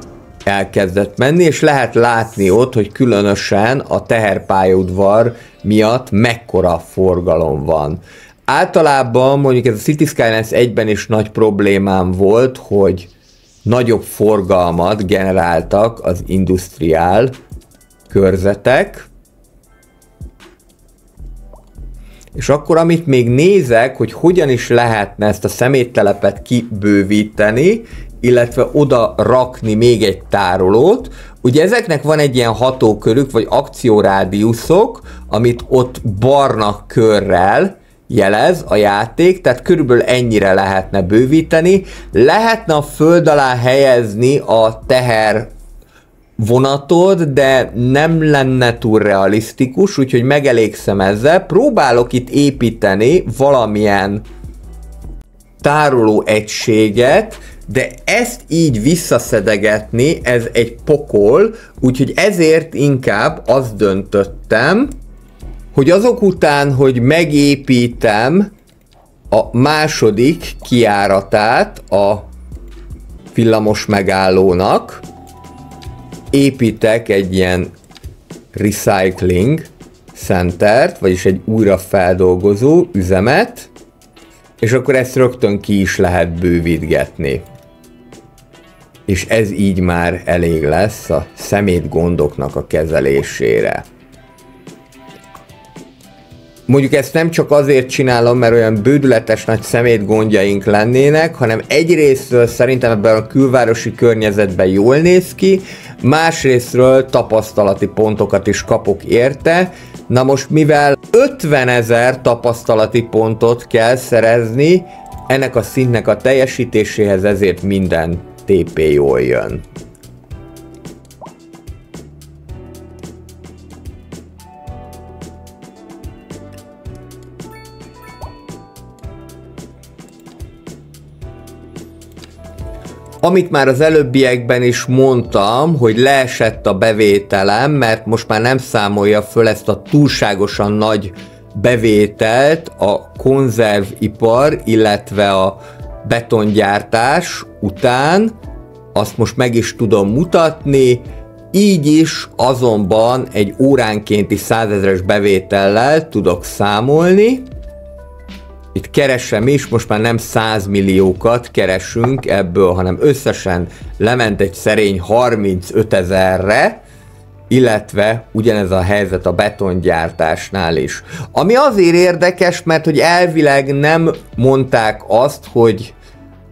Elkezdett menni, és lehet látni ott, hogy különösen a teherpályaudvar miatt mekkora forgalom van. Általában mondjuk ez a City Skylines egyben is nagy problémám volt, hogy nagyobb forgalmat generáltak az industriál körzetek, és akkor amit még nézek, hogy hogyan is lehetne ezt a szeméttelepet kibővíteni, illetve oda rakni még egy tárolót, ugye ezeknek van egy ilyen hatókörük, vagy akciórádiuszok, amit ott barna körrel jelez a játék, tehát körülbelül ennyire lehetne bővíteni. Lehetne a föld alá helyezni a teher vonatod, de nem lenne túl realisztikus, úgyhogy megelégszem ezzel. Próbálok itt építeni valamilyen tároló egységet, de ezt így visszaszedegetni, ez egy pokol, úgyhogy ezért inkább azt döntöttem, hogy azok után, hogy megépítem a második kiáratát a villamos megállónak, építek egy ilyen recycling centert, vagyis egy újrafeldolgozó üzemet, és akkor ezt rögtön ki is lehet bővítgetni. És ez így már elég lesz a szemét gondoknak a kezelésére. Mondjuk ezt nem csak azért csinálom, mert olyan bődületes nagy szemét gondjaink lennének, hanem egyrésztről szerintem ebben a külvárosi környezetben jól néz ki, másrésztről tapasztalati pontokat is kapok érte. Na most mivel 50 ezer tapasztalati pontot kell szerezni, ennek a szintnek a teljesítéséhez ezért minden TP jól jön. Amit már az előbbiekben is mondtam, hogy leesett a bevételem, mert most már nem számolja föl ezt a túlságosan nagy bevételt a konzervipar, illetve a betongyártás után, azt most meg is tudom mutatni, így is azonban egy óránkénti százezres bevétellel tudok számolni, itt keresem is, most már nem 100 milliókat keresünk ebből, hanem összesen lement egy szerény 35 ezerre, illetve ugyanez a helyzet a betongyártásnál is. Ami azért érdekes, mert hogy elvileg nem mondták azt, hogy